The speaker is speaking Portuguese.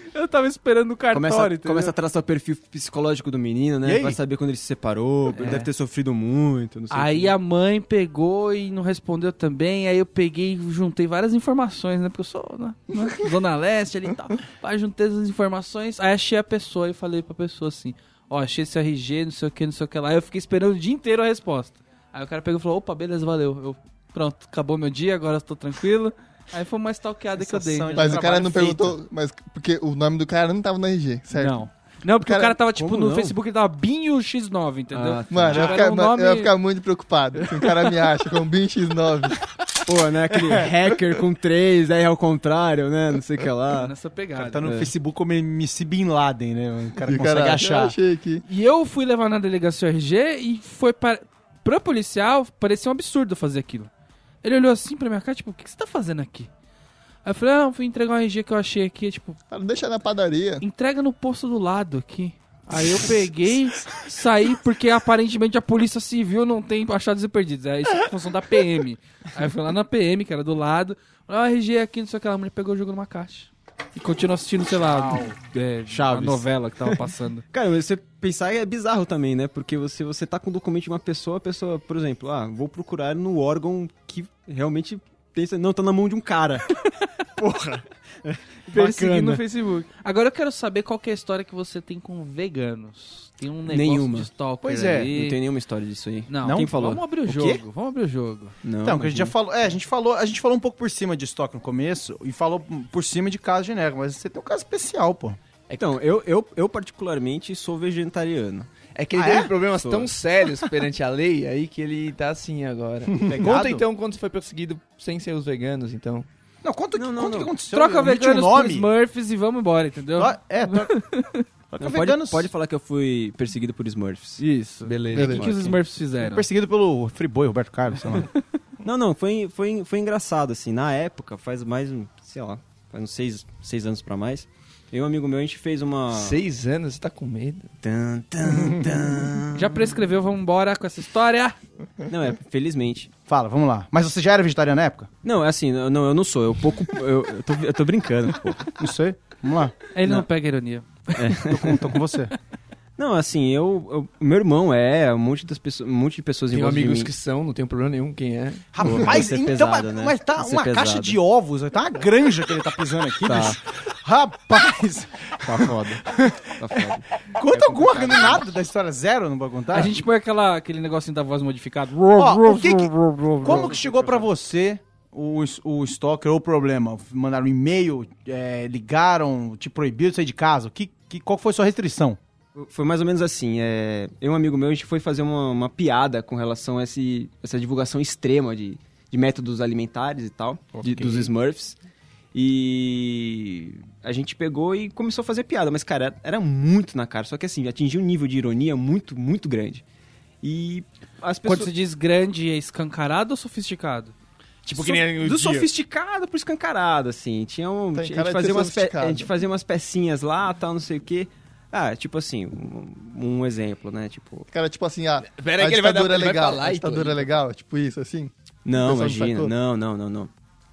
Eu tava esperando o cartório, Começa, entendeu? começa a traçar o perfil psicológico do menino, né? Vai saber quando ele se separou, ele deve ter sofrido muito, não sei o Aí quê. a mãe pegou e não respondeu também. Aí eu peguei e juntei várias informações, né? Porque eu sou né, né, Zona Leste ali e tal. Aí juntei as informações. Aí achei a pessoa e falei pra pessoa assim: Ó, achei esse RG, não sei o que, não sei o que lá. Aí eu fiquei esperando o dia inteiro a resposta. Aí o cara pegou e falou: opa, beleza, valeu. Eu, pronto, acabou meu dia, agora eu tô tranquilo. Aí foi uma stalkeada que eu dei. né? Sensação de- Mas o cara Trabalho não feito. perguntou. Mas porque o nome do cara não tava no RG, certo? Não. Não, porque o O cara, cara- tava, tipo, Como no não? Facebook, ele tava Binho X9, entendeu? Ah, Mano, eu ia, Era ficar, um mano, eu ia nome- ficar muito preocupado. Se o cara me acha com BIM X9. Pô, né? Aquele hacker com três, aí ao contrário, né? Não sei o que lá. Nessa O pegada. cara tá É. no Facebook como MC Bin Laden, né? O cara E o consegue cara, Eu achar. achei aqui. E eu fui levar na delegacia RG e foi para. Pro policial, parecia um absurdo fazer aquilo. Ele olhou assim pra minha cara, tipo, o que que você tá fazendo aqui? Aí eu falei, ah, fui entregar um RG que eu achei aqui, tipo, Cara, deixa na padaria. entrega no posto do lado aqui. Aí eu peguei, saí, porque aparentemente a polícia civil não tem achados e perdidos. Aí isso é função da PM. Aí eu fui lá na PM, que era do lado. Ah, RG aqui, não sei o que lá. A mulher pegou e jogou numa caixa. E continuou assistindo, sei lá, é, a Chaves. novela que tava passando. Cara, mas você pensar é bizarro também, né? Porque você, você tá com o documento de uma pessoa, a pessoa, por exemplo, ah, vou procurar no órgão que realmente pensa, não, tá na mão de um cara. Persegui Bacana. no Facebook. Agora eu quero saber qual que é a história que você tem com veganos. Tem um negócio Nenhuma. de stalker Pois é, aí. Não tem nenhuma história disso aí. Não, Quem falou? vamos abrir o quê? jogo, vamos abrir o jogo. Não, Então, que a gente já imagina. falou. É, a gente falou, a gente falou um pouco por cima de estoque no começo e falou por cima de caso genérico, mas você tem um caso especial, pô. Então, eu, eu, eu particularmente sou vegetariano. É que ele teve problemas tão sérios perante a lei aí que ele tá assim agora. Conta então quando foi perseguido sem ser os veganos, então. Não, conta o que, Não, não, conta o que não. aconteceu. Troca omite veganos o por nome. Smurfs e vamos embora, entendeu? um Tro- É, troca, troca Não, pode, veganos. pode falar que eu fui perseguido por Smurfs. Isso. Beleza. O que, que os Smurfs fizeram? Perseguido pelo Friboi, Roberto Carlos, sei lá. Não, não, foi, foi, foi engraçado, assim. Na época, faz mais, um, sei lá, faz uns seis, seis anos pra mais. Eu e um amigo meu, a gente fez Ah. uma... Seis anos, você tá com medo? Tan, tan, tan. Já prescreveu, vamos embora com essa história. Não, é, felizmente. Fala, vamos lá. Mas você já era vegetariano na época? Não, é assim, eu- não, eu não sou. Eu pouco... Eu, eu tô, eu tô brincando, um pô. Não sei. Vamos lá. Ele não, Não. pega ironia. Tô com, tô com você. Não, assim, eu... eu- meu irmão é, um monte, das pessoas, um monte de pessoas em Tenho volta de amigos mim. que são, não tenho problema nenhum quem é. Rapaz, Isso é então, pesado, mas, né? mas tá Isso é uma pesado. caixa de ovos, tá uma granja que ele tá pisando aqui, Tá. bicho. Rapaz, Tá foda. Tá foda. conta alguma, não nada da história zero, não vou contar? A gente põe aquela, aquele negocinho da voz modificada. Ó, o que que- como que chegou pra você o, es- o stalker ou o problema? Mandaram um e-mail, é, ligaram, te proibiram de sair de casa? Que, que, qual foi sua restrição? Foi mais ou menos assim. É, eu e um amigo meu, a gente foi fazer uma, uma piada com relação a esse- essa divulgação extrema de, de métodos alimentares e tal, de- dos Smurfs. E a gente pegou e começou a fazer piada, mas, cara, era muito na cara. Só que assim, atingiu um nível de ironia muito, muito grande. E as pessoas. Quando se diz grande, é escancarado ou sofisticado? Tipo, que nem o do dia. Tá, sofisticado pro escancarado, assim. Tinha um, Tem tinha- a, gente cara de fazia ser umas pe- sofisticado. a gente fazia umas pecinhas lá, tal, não sei o quê. Ah, tipo assim, um- um exemplo, né? Tipo, O cara, tipo assim, ah, Pera aí a que ele vai dar- ditadura é ele vai legal. falar a e ditadura tudo. é legal, tipo isso, assim. Não, pessoal não imagina, sacou? não, não, não, não.